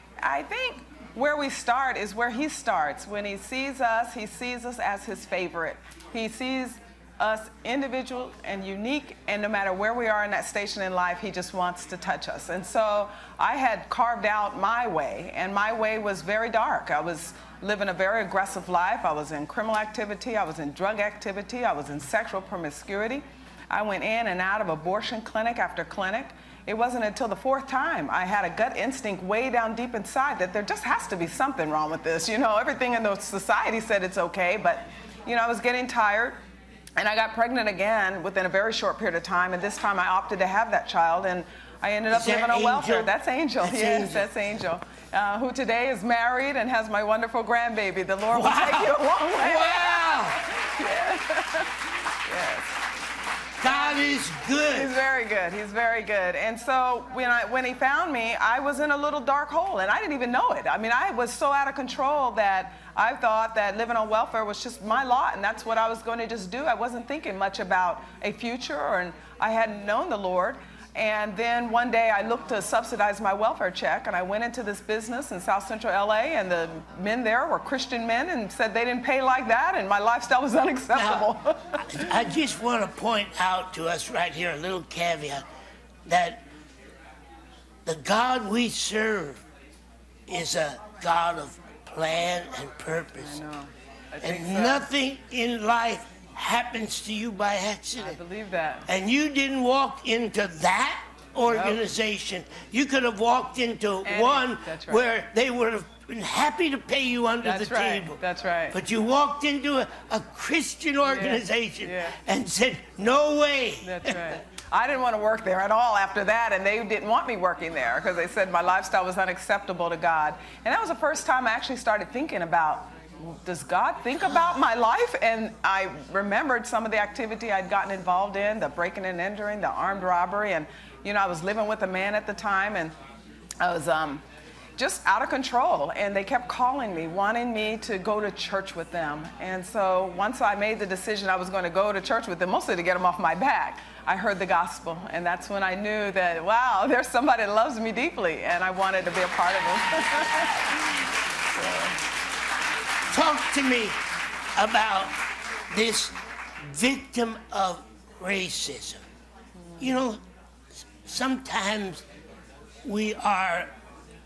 I think where we start is where he starts. When he sees us, he sees us as his favorite. He sees us individual and unique, and no matter where we are in that station in life, He just wants to touch us. And so I had carved out my way, and my way was very dark. I was living a very aggressive life. I was in criminal activity, I was in drug activity, I was in sexual promiscuity. I went in and out of abortion clinic after clinic. It wasn't until the fourth time I had a gut instinct way down deep inside that there just has to be something wrong with this. You know, everything in the society said it's okay, but you know, I was getting tired. And I got pregnant again within a very short period of time. And this time I opted to have that child. And I ended up living on welfare. That's Angel. That's yes, Angel. that's Angel. Uh, who today is married and has my wonderful grandbaby. The Lord will take you a long way. Wow! Yes. God is good. He's very good. He's very good. And so when I when he found me, I was in a little dark hole and I didn't even know it. I mean, I was so out of control that I thought that living on welfare was just my lot and that's what I was going to just do. I wasn't thinking much about a future and I hadn't known the Lord. And then one day I looked to subsidize my welfare check and I went into this business in South Central LA and the men there were Christian men and said they didn't pay like that and my lifestyle was unacceptable. Now, I just want to point out to us right here a little caveat that the God we serve is a God of plan and purpose. I know. I And so. nothing in life happens to you by accident. I believe that. And you didn't walk into that organization. You could have walked into Any- one right. where they would have been happy to pay you under That's the right. table. That's right. But you walked into a, a Christian organization yeah. and said, no way. That's right. I didn't want to work there at all after that, and they didn't want me working there because they said my lifestyle was unacceptable to God. And that was the first time I actually started thinking about does God think about my life? And I remembered some of the activity I'd gotten involved in the breaking and entering, the armed robbery. And, you know, I was living with a man at the time, and I was um, just out of control. And they kept calling me, wanting me to go to church with them. And so once I made the decision I was going to go to church with them, mostly to get them off my back, I heard the gospel. And that's when I knew that, wow, there's somebody that loves me deeply. And I wanted to be a part of it. Talk to me about this victim of racism. You know, sometimes we are